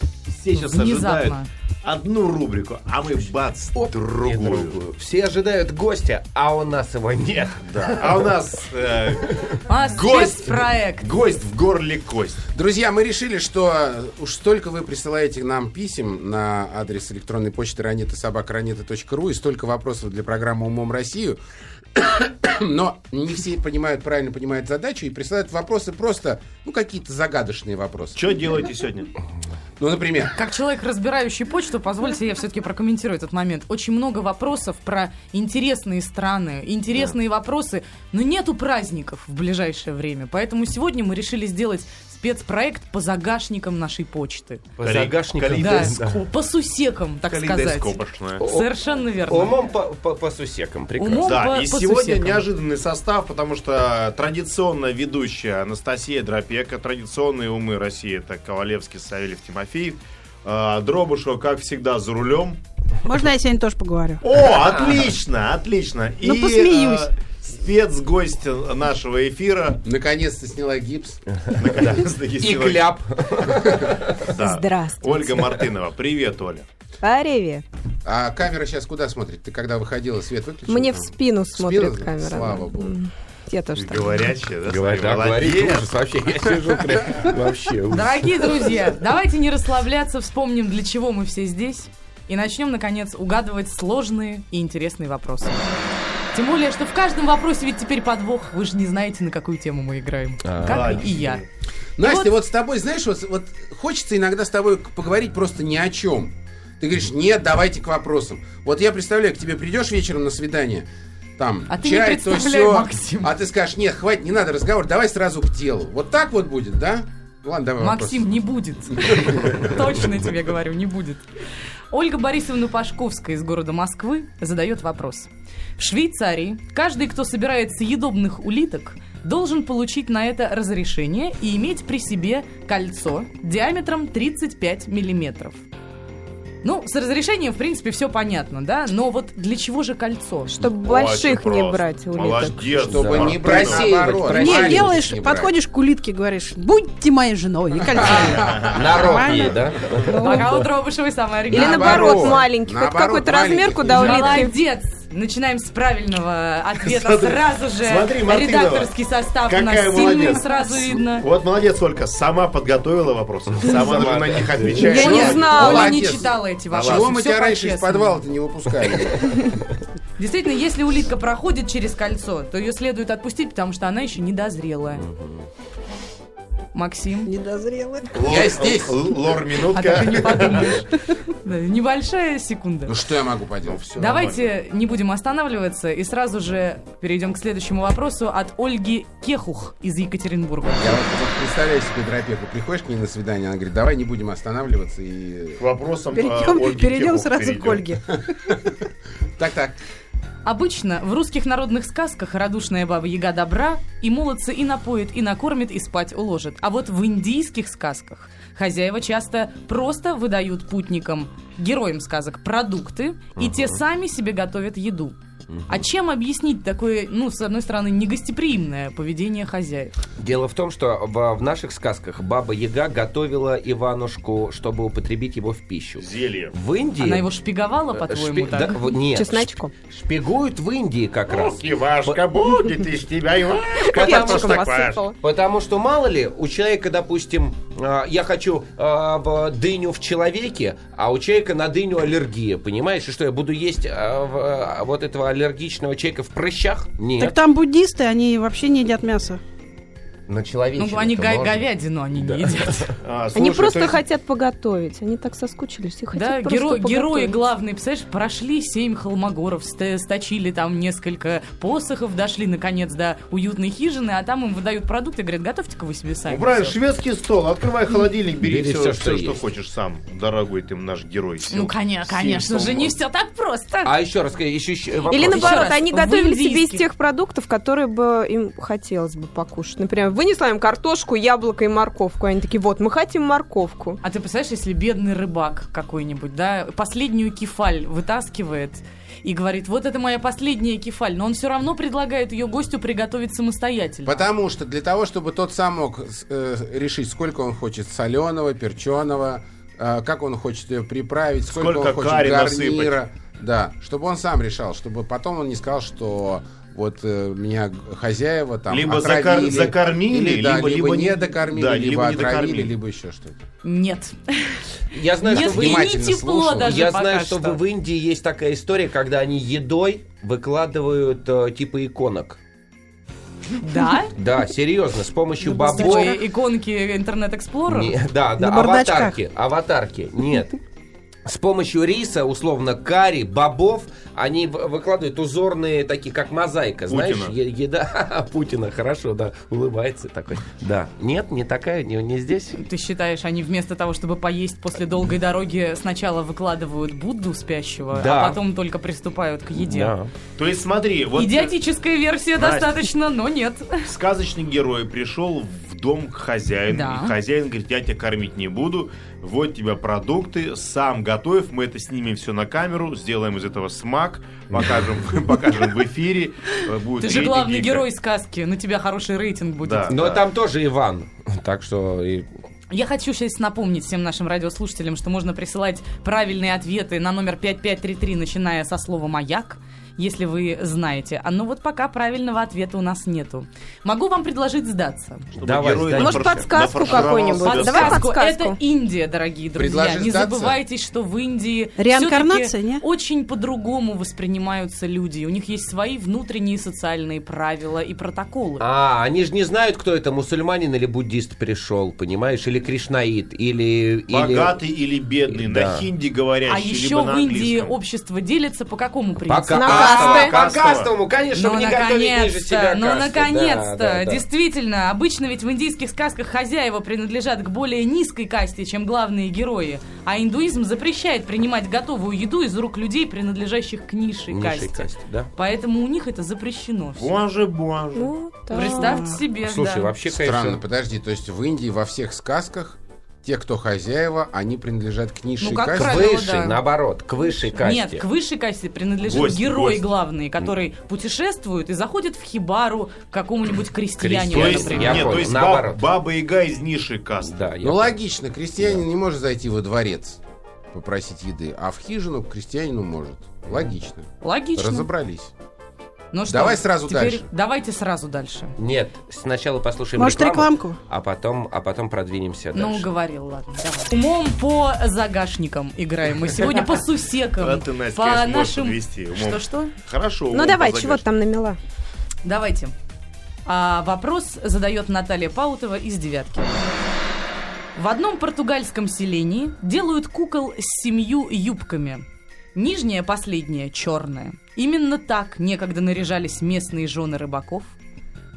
Все сейчас ожидают Внезапно. одну рубрику, а мы бац, Оп, другую. другую. Все ожидают гостя, а у нас его нет. Да. А у нас э, А, гость, спецпроект. гость в горле кость. Друзья, мы решили, что уж столько вы присылаете нам писем на адрес электронной почты ранитасобакранита.ру и столько вопросов для программы «Умом Россию», но не все понимают, правильно понимают задачу и присылают вопросы просто, ну, какие-то загадочные вопросы. Что делаете сегодня? Ну, например, Как человек, разбирающий почту, позвольте я все-таки прокомментирую этот момент. Очень много вопросов про интересные страны, интересные вопросы, но нету праздников в ближайшее время. Поэтому сегодня мы решили сделать спецпроект по загашникам нашей почты. По Кали- загашникам. Да, Калейдоскоп. по сусекам, так сказать. Совершенно верно. Умом по, по, по сусекам, прекрасно. Умом. Да, по- и по сегодня сусекам. неожиданный состав, потому что традиционно ведущая Анастасия Дропека, традиционные умы России, это Ковалевский, Савельев, Тимофеев, э, Дробышева, как всегда, за рулем. Можно я сегодня тоже поговорю? О, отлично, отлично. Ну, посмеюсь. Спецгость нашего эфира. наконец-то сняла гипс. И кляп. Здравствуйте. Ольга Мартынова. Привет, Оля. Привет. А камера сейчас куда смотрит? Ты когда выходила, свет выключил? Мне в спину смотрит камера. Слава богу. Я тоже так. Говорящая, да? Говорит, смотри, да, говорит молодец. ужас вообще. Я сижу прям вообще. ужас. Дорогие друзья, давайте не расслабляться, вспомним, для чего мы все здесь, и начнем, наконец, угадывать сложные и интересные вопросы. Тем более, что в каждом вопросе ведь теперь подвох. Вы же не знаете, на какую тему мы играем. А. Как Да, и я. Настя, вот- вот... с тобой, знаешь, вот, вот хочется иногда с тобой поговорить просто ни о чем. Ты говоришь, нет, давайте к вопросам. Вот я представляю, к тебе придешь вечером на свидание, там, А ты не чай, то все. Максим. А ты скажешь, нет, хватит, не надо разговор, давай сразу к делу. Вот так вот будет, да? Ладно, давай Максим, не будет. Точно тебе говорю, не будет. Ольга Борисовна Пашковская из города Москвы задает вопрос. В Швейцарии каждый, кто собирает съедобных улиток, должен получить на это разрешение и иметь при себе кольцо диаметром 35 миллиметров. Ну, с разрешением, в принципе, все понятно, да? Но вот для чего же кольцо? Чтобы больших не брать улиток. Молодец. Чтобы да. не брать Просеивать. Не, делаешь, не брать. подходишь к улитке, говоришь, будьте моей женой. И кольцо. Народ Нормально? ей, да? Пока у Дробышевой самая Или оригинальная. наоборот, маленький. Хоть какой-то размер, куда улитки. Молодец! Начинаем с правильного ответа Смотри, сразу же. смотри, Мартынова, Редакторский состав у нас сильный, молодец. сразу видно. Вот молодец, Ольга, сама подготовила вопросы, сама даже на них отвечает. Я не знала. Не читала эти вопросы. Чего мы тебя раньше из подвала-то не выпускали? Действительно, если улитка проходит через кольцо, то ее следует отпустить, потому что она еще недозрелая. Максим. Недозрелый. Лор- Я здесь. Лор А так и не минутка. подумаешь. Небольшая секунда. Ну что я могу поделать? Все. Давайте не будем останавливаться и сразу же перейдем к следующему вопросу от Ольги Кехух из Екатеринбурга. Я вот, вот представляю себе дропеку. Приходишь к ней на свидание, она говорит, давай не будем останавливаться и... К вопросам э, Перейдем, Ольги перейдем Кехух сразу перейдем. к Ольге. Так-так. Обычно в русских народных сказках радушная баба Яга добра и молодца и напоит, и накормит, и спать уложит. А вот в индийских сказках хозяева часто просто выдают путникам, героям сказок, продукты, и те сами себе готовят еду. А чем объяснить такое, ну, с одной стороны, негостеприимное поведение хозяев? Дело в том, что в, в наших сказках Баба Яга готовила Иванушку, чтобы употребить его в пищу. Зелье. В Индии... Она его шпиговала, э, по-твоему, шпи- так? да, в- нет, Чесночком. шп- шпигуют в Индии как раз. Ивашка будет из тебя, Ивашка. Потому что, мало ли, у человека, допустим, а, я хочу в- дыню в человеке, а у человека на дыню аллергия, понимаешь? И что, я буду есть в- вот этого аллергичного человека в прыщах? Нет. Так там буддисты, они вообще не едят мясо. На человечину. Ну, они га- говядину они не едят. А, Они слушай, просто то есть- хотят поготовить. Они так соскучились и хотят Да, просто геро- герои главные, представляешь, прошли семь холмогоров, ст- сточили там несколько посохов, дошли наконец до уютной хижины, а там им выдают продукты, говорят, готовьте-ка вы себе сами. Всё». шведский стол. Открывай холодильник, бери, Бери все, все, что что есть. хочешь сам, дорогой ты наш герой. Ну, коня- конечно же, не все так просто. А еще раз, еще, еще вопрос. Или Еще наоборот, раз, они готовили себе из тех продуктов, которые бы им хотелось бы покушать. Например, в вынесла им картошку, яблоко и морковку. Они такие, вот, мы хотим морковку. А ты представляешь, если бедный рыбак какой-нибудь, да, последнюю кефаль вытаскивает и говорит, вот это моя последняя кефаль, но он все равно предлагает ее гостю приготовить самостоятельно. Потому что для того, чтобы тот сам мог э, решить, сколько он хочет соленого, перченого, э, как он хочет ее приправить, сколько, Сколько он хочет гарнира. Да, чтобы он сам решал, чтобы потом он не сказал, что вот э, меня хозяева там Либо отравили, закор- закормили, или, да, либо- либо, либо не докормили, да, либо, либо не отравили, докормили. либо еще что-то. Нет. Я знаю, Не что вы... не тепло слушал. даже Я пока знаю, что что. в Индии есть такая история, когда они едой выкладывают э, типа иконок. Да? Да, серьезно, с помощью На бобов. бардачках. Ой, иконки Интернет Explorer? Не, да, да, аватарки, аватарки, нет. С помощью риса, условно, карри, бобов, они выкладывают узорные такие, как мозаика, знаешь, Путина. е- еда Путина, хорошо, да, улыбается такой. Да, нет, не такая, не, не здесь. Ты считаешь, они вместо того, чтобы поесть после долгой дороги, сначала выкладывают Будду спящего, Да. а потом только приступают к еде? Да. То есть смотри, вот Идиотическая версия Настя. достаточно, но нет. сказочный герой пришел в дом к хозяину, Да. и хозяин говорит, я тебя кормить не буду, вот тебе продукты, сам готовь, мы это снимем все на камеру, сделаем из этого смак, покажем, покажем в эфире. э, будет Ты же главный герой сказки, на тебя хороший рейтинг будет. Да. Но там тоже Иван, так что... и- Я хочу сейчас напомнить всем нашим радиослушателям, что можно присылать правильные ответы на номер 5533, начиная со слова «Маяк», если вы знаете. А ну вот пока правильного ответа у нас нету. Могу вам предложить сдаться. чтобы Давай, герой сдай. Может, подсказку какую-нибудь? себя Давай. Подсказку. подсказку. Это Индия, дорогие друзья. Предложишь Не сдаться? забывайте, что в Индии Реинкарнация, всё-таки не? очень по-другому воспринимаются люди. У них есть свои внутренние социальные правила и протоколы. А, они же не знают, кто это, мусульманин или буддист пришел, понимаешь, или кришнаит, или... или- Богатый или бедный, Да. на хинди говорящий, А еще либо на в Индии общество делится по какому принципу? ка- На кастовому, по кастовому, конечно, Ну, не готовить ниже себя наконец-то, ну, наконец-то, Да, да, да. действительно, обычно ведь в индийских сказках хозяева принадлежат к более низкой касте, чем главные герои, а индуизм запрещает принимать готовую еду из рук людей, принадлежащих к низшей, Низшей касте. касте, да. Поэтому у них это запрещено. Боже, боже. Ну. Представьте себе, Слушай, да. вообще, Странно, конечно... подожди, то есть в Индии во всех сказках те, кто хозяева, они принадлежат к низшей Ну, как касте? К правило, высшей, да. наоборот, к высшей касте. Нет, к высшей касте принадлежит Гость, герой гость. главный, который путешествует и заходит в хибару к какому-нибудь крестьянину, То есть, например. я нет, то есть наоборот. баб- баба Яга из низшей касты. Да, Ну логично, крестьянин не может зайти во дворец попросить еды, а в хижину к крестьянину может. Логично. Логично. Разобрались. Ну что, Давай сразу теперь дальше. Давайте сразу дальше. Нет, сначала послушаем Может, рекламу, рекламку? а потом, а потом продвинемся Ну, дальше. уговорил, ладно. Давай. Умом по загашникам играем. Мы сегодня по сусекам. А ты, Настя, по нашим... Что-что? Хорошо. Ну давай, чего ты там намела? Давайте. А, вопрос задает Наталья Паутова из «девятки». В одном португальском селении делают кукол с семью юбками. Нижняя, последняя, черная. Именно так некогда наряжались местные жены рыбаков.